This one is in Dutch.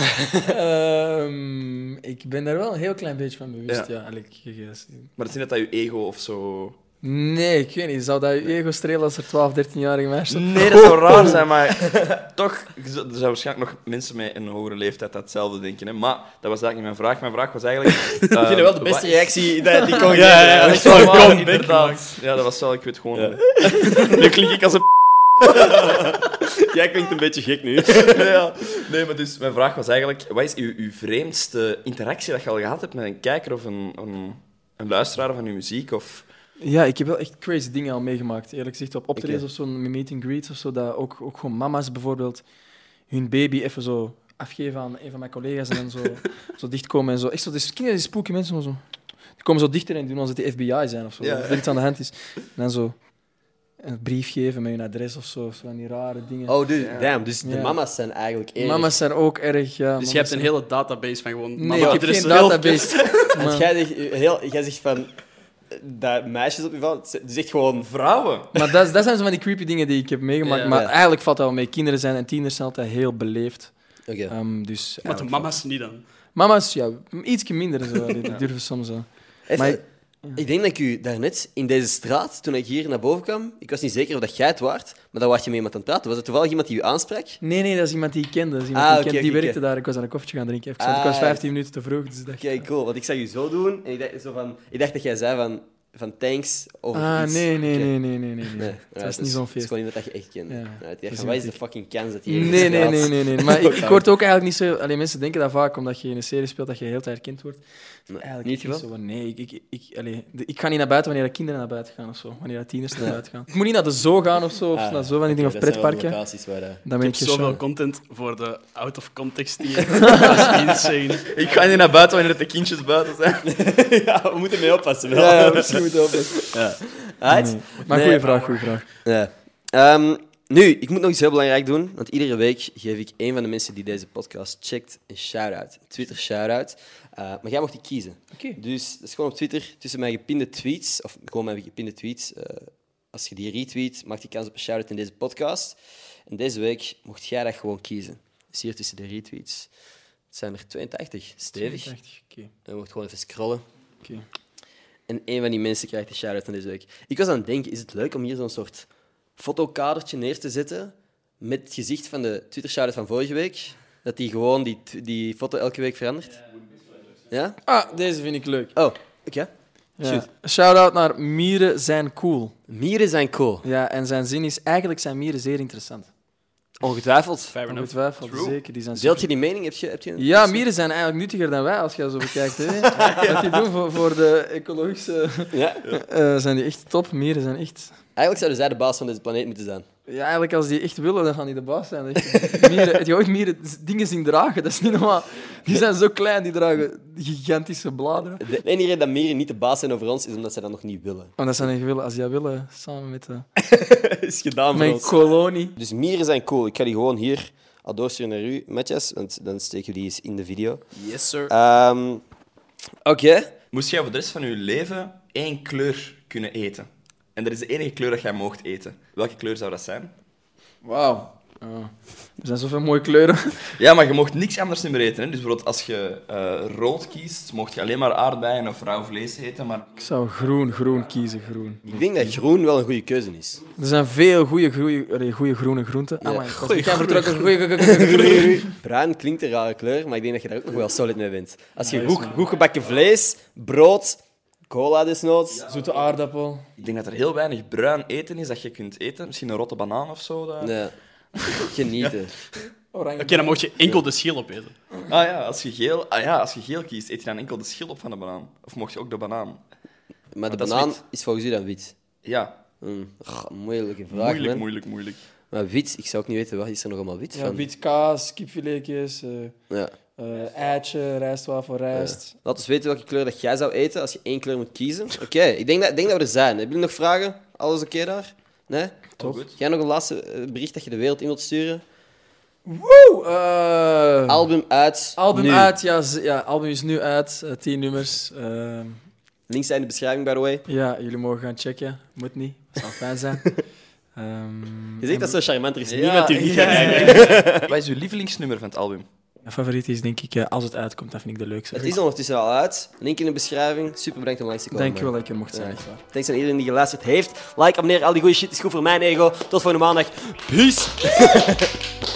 Ehm, ik ben daar wel een heel klein beetje van bewust. Ja. Ja. Allee, ik- ik- ik- Maar het is niet dat dat je ego of zo nee, ik weet niet. Zou dat je ego strelen als er 12, 13-jarige meisjes op- Nee, dat zou raar zijn, maar toch, er zijn waarschijnlijk nog mensen met een hogere leeftijd dat hetzelfde denken. Hè? Maar dat was eigenlijk niet mijn vraag. Mijn vraag was eigenlijk... Ik vind eh, het wel de wat- beste reactie dat die kon Ja, ja, ja. geven. Dat is wel waar, inderdaad. Ja, dat was wel, ik weet gewoon... Ja. Nu klink ik als een... Jij klinkt een beetje gek nu. ja. Nee, maar dus mijn vraag was eigenlijk, wat is uw, uw vreemdste interactie dat je al gehad hebt met een kijker of een, een, een luisteraar van uw muziek? Of... Ja, ik heb wel echt crazy dingen al meegemaakt. Eerlijk gezegd, op optredens of zo, met meet and greets of zo, dat ook, ook gewoon mama's bijvoorbeeld hun baby even zo afgeven aan een van mijn collega's en dan zo, zo dichtkomen en zo. Echt zo, dus kinderen die spooky mensen maar zo. Die komen zo dichter en doen alsof het de FBI zijn of zo. Ja. Of er iets aan de hand is. En dan zo een brief geven met hun adres of zo, zo van die rare dingen. Oh, dus, damn. Dus de Ja. mama's zijn eigenlijk eerder... mama's zijn ook erg, ja. Dus mama's je hebt een zijn- hele database van gewoon... Nee, ik heb geen adressen. database. Want jij zegt, heel, jij zegt van... eh, Dat meisjes op je vallen, ze- dus echt gewoon... Vrouwen? Maar dat, dat zijn zo van die creepy dingen die ik heb meegemaakt. Ja. Maar Ja. eigenlijk valt dat wel mee. Kinderen zijn en tieners zijn altijd heel beleefd. Oké. Ehm, dus Maar de eigenlijk- mama's niet dan. Mama's, ja, ietsje minder. Zo, die die durven soms eh. wel. Even, Maar- Ik denk dat ik u daarnet in deze straat, toen ik hier naar boven kwam, ik was niet zeker of dat jij het waart, maar dan was je met iemand aan het praten. Was het toevallig iemand die u aansprak? Nee, nee, dat is iemand die ik kende. Dat is iemand Ah, die, ik oké, kende. die oké, werkte oké. daar. Ik was aan een koffietje gaan drinken. even, want ik Ah, was 15 minuten te vroeg, dus ik dacht... Oké, cool. Want ik zag u zo doen en ik dacht, zo van, ik dacht dat jij zei van, van thanks of ah, iets. nee, nee, Oké. nee, nee, nee, nee. nee. Nee, Het ja, was dus niet zo'n Het is feest. gewoon iemand dat je echt kent. Ja. Ja. ik Dat dacht is van, wat is de iemand fucking kans dat Nee, hier nee, nee, nee, nee, nee. Maar ik, ik Ja. word ook eigenlijk niet zo... Allee, mensen denken dat vaak, omdat je in een serie speelt, dat je heel de tijd herkend wordt. Nee, Eigenlijk niet is wel? het zo van, nee, ik, ik, ik, allee, de- ik ga niet naar buiten wanneer de kinderen naar buiten gaan of zo. Wanneer de tieners naar buiten gaan. Ik moet niet naar de zoo gaan of zo, of Ah, naar zo van die dingen, of pretparken. Dan eh. Ik ben heb ik zoveel geschokt. content voor de out of context hier. dat is insane. Ik ga niet naar buiten wanneer de kindjes buiten zijn. ja, we moeten mee oppassen. Wel. Ja, ja, misschien moet je oppassen. Ja. Alright. Nee. Maar Nee. goede vraag, goede vraag. Ja. Ehm, nu, ik moet nog iets heel belangrijk doen, want iedere week geef ik een van de mensen die deze podcast checkt een shout-out. Een Twitter shout-out. Eh, maar jij mocht die kiezen. Oké. Dus dat is gewoon op Twitter, tussen mijn gepinde tweets, of gewoon mijn gepinde tweets. eh, als je die retweet, maakt die kans op een shout-out in deze podcast. En deze week mocht jij dat gewoon kiezen. Dus hier tussen de retweets. Het zijn er 82, stevig. 82, Oké. En je mocht gewoon even scrollen. Oké. En een van die mensen krijgt een shout-out aan deze week. Ik was aan het denken, is het leuk om hier zo'n soort fotokadertje neer te zetten met het gezicht van de Twitter-shout-out van vorige week? Dat die gewoon die, t- die foto elke week verandert? Ja? Ah, deze vind ik leuk. Oh, oké. Ja. Shout-out naar Mieren zijn cool. Mieren zijn cool. Ja, en zijn zin is... Eigenlijk zijn mieren zeer interessant. Ongetwijfeld. Fair enough. Ongetwijfeld, True. zeker. Die zijn Deelt je die mening? Heb je, heb je een... Ja, mieren zijn eigenlijk nuttiger dan wij, als je dat zo bekijkt. Hè? Wat die doen voor, voor de ecologische... Ja? eh, zijn die echt top. Mieren zijn echt... Eigenlijk zouden zij de baas van deze planeet moeten zijn. Ja, eigenlijk als die echt willen, dan gaan die de baas zijn. Echt. Mieren, heb je ooit mieren z- dingen zien dragen? Dat is niet normaal. Die zijn zo klein, die dragen gigantische bladeren. De enige reden dat mieren niet de baas zijn over ons, is omdat zij dat nog niet willen. Want dat zijn die willen, als die dat willen, samen met de, is gedaan voor mijn ons. kolonie. Dus mieren zijn cool. Ik ga die gewoon hier al doorsturen naar u, Matjas, want dan steken we die eens in de video. Yes, sir. Ehm, Oké. Moest jij voor de rest van je leven één kleur kunnen eten? En dat is de enige kleur dat jij moogt eten. Welke kleur zou dat zijn? Wauw. Er zijn zoveel mooie kleuren. Ja, maar je mocht niks anders niet meer eten. Hè? Dus bijvoorbeeld als je eh, rood kiest, mocht je alleen maar aardbeien of rauw vlees eten. Maar Ik zou groen, groen kiezen, groen. Ik denk dat groen wel een goede keuze is. Er zijn veel goede groene groenten. Ah, mijn god. Ik heb vertrokken. Bruin klinkt een rare kleur, maar ik denk dat je daar ook nog wel solid mee bent. Als je goed, goed gebakken vlees, brood, cola desnoods. Zoete aardappel. ik denk dat er heel weinig bruin eten is dat je kunt eten. Misschien een rotte banaan of zo. dat- Nee. Genieten. Oranje. Oké, dan mocht je enkel de schil opeten. Ah, ja, als je geel, ah ja, als je geel kiest, eet je dan enkel de schil op van de banaan. Of mocht je ook de banaan? Maar de dat is banaan is, wit. volgens u dan wit. Ja, Mm. Goh, moeilijke vraag, moeilijk, man. moeilijk, moeilijk. Maar wit, ik zou ook niet weten, wat is er nog allemaal wit Ja, van? biet kaas, kipfiletjes, eh Ja. eh, eitje, rijstwafel, rijst. Laat ons weten welke kleur dat jij zou eten als je één kleur moet kiezen. Oké, ik denk dat, ik denk dat we er zijn. Hebben jullie nog vragen? Alles oké daar? Nee? Toch? Goed. Jij nog een laatste eh, bericht dat je de wereld in wilt sturen? Woe! eh, Album uit. album nu. uit, ja, z- ja, album is nu uit. eh, tien nummers. Ehm, Links zijn in de beschrijving, by the way. ja, jullie mogen gaan checken. Moet niet. Zou fijn zijn. Ehm, Je zegt dat en- zo charmant, er is Ja, niemand die het niet ja, gaat ja, kijken. Wat is uw lievelingsnummer van het album? Mijn favoriet is denk ik, eh, als het uitkomt, dat vind ik de leukste. Het is ondertussen al uit. Link in de beschrijving. Super bedankt om langs te komen. Dankjewel man. dat ik er mocht zijn. Ja. echt waar. Thanks aan iedereen die geluisterd heeft. Like, abonneer, al die goede shit is goed voor mijn ego. Tot volgende maandag. Peace!